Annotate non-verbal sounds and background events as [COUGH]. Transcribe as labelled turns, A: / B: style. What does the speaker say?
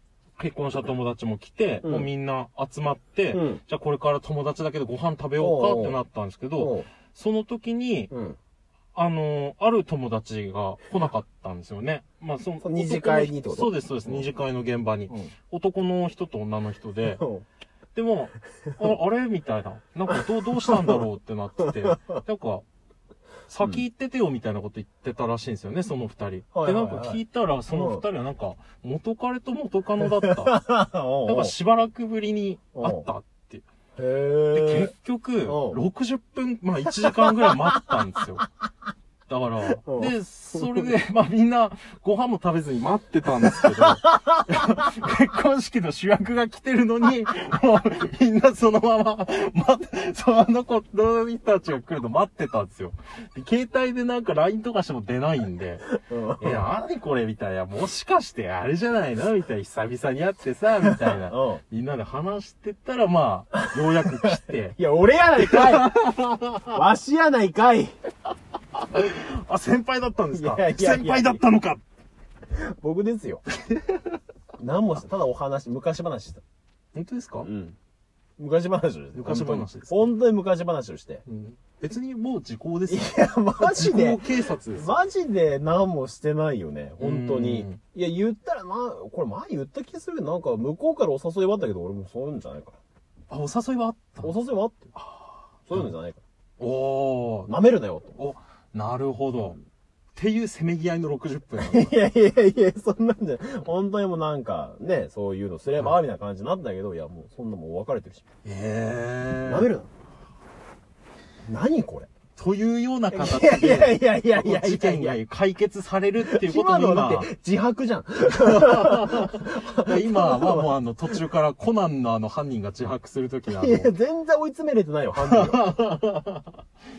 A: 結婚した友達も来て、
B: うん
A: もうみんな集まって、
B: うん
A: じゃあこれから友達だけでご飯食べようかってなったんですけど、
B: う
A: その時に、
B: うん。
A: あの、ある友達が来なかったんですよね。まあ、その
B: その二次会にってこと
A: そうです、そうです。
B: うん
A: 二次会の現場に。
B: うん
A: 男の人と女の
B: [LAUGHS]
A: 人で、
B: うん
A: でも、あ
B: [LAUGHS]
A: あれみたいな。なんかどう、どうしたんだろうってなってて、なんか、先行っててよみたいなこと言ってたらしいんですよね、その二人。で、
B: はいはい
A: なんか聞いたら、その二人はなんか、元彼と元カノだった。
B: おうお
A: なん
B: う
A: かしばらくぶりに会ったって。
B: へ
A: で、
B: ー
A: 結局、
B: おう
A: 60分、まあ1時間ぐらい待ったん
B: [LAUGHS]
A: ですよ。だから
B: お、う
A: で、それで、 [LAUGHS] まあみんな、ご飯も食べずに待ってたんですけど、
B: [LAUGHS]
A: 結婚式の主役が来てるのに、もうみんなそのまま、待って、その子供たちが来るの待ってたんですよ。で携帯でなんか LINE とかしても出ないんで、
B: うん
A: いや、何これみたいな、もしかしてあれじゃないのみたいな、久々に会ってさ、みたい
B: [LAUGHS]
A: な。
B: うん
A: みんなで話してたら、まあ、ようやく来て、
B: いや、俺やないかい
A: [LAUGHS]
B: わしやないかい
A: あ、先輩だったんですか
B: いやいやいや
A: 先輩だったのか
B: 僕ですよ。何もして、ただお話、昔話してた。
A: 本当ですか、
B: うん。昔話をして
A: 昔話です
B: 本当に昔話をして。
A: うん別にもう時効です
B: い
A: よ。
B: や、マジで
A: 時効。警察ですよ。
B: マジで何もしてないよね、本当
A: う
B: に
A: ん。
B: いや、言ったら、まあ、これ前言った気する。なんか、向こうからお誘いはあったけど、俺もそういうんじゃないから。
A: あ、お誘いはあった
B: お誘いはあって。そういうのじゃないか
A: おー
B: ら。舐めるなよ、と。
A: お、なるほど。っていうせめぎ合いの60分なん
B: [LAUGHS]
A: だ。
B: いやいやいや、そんなんじゃない、本当にもうなんか、ね、そういうのすれば、みたいな感じになったけど、いや、もうそんなもう別れてるし。
A: ええ
B: 舐めるな。何これ。
A: というような形
B: いやいや
A: で、
B: いやいやいやい
A: 事
B: や
A: 件
B: い
A: が
B: や。
A: 解決されるっていうこと
B: 今
A: も
B: の
A: 今
B: だっ、て自白じゃん。
A: 今はもうあの途中からコナンのあの犯人が自白するときのあ
B: いや、
A: の、
B: 全然追い詰めれてないよ、犯人を。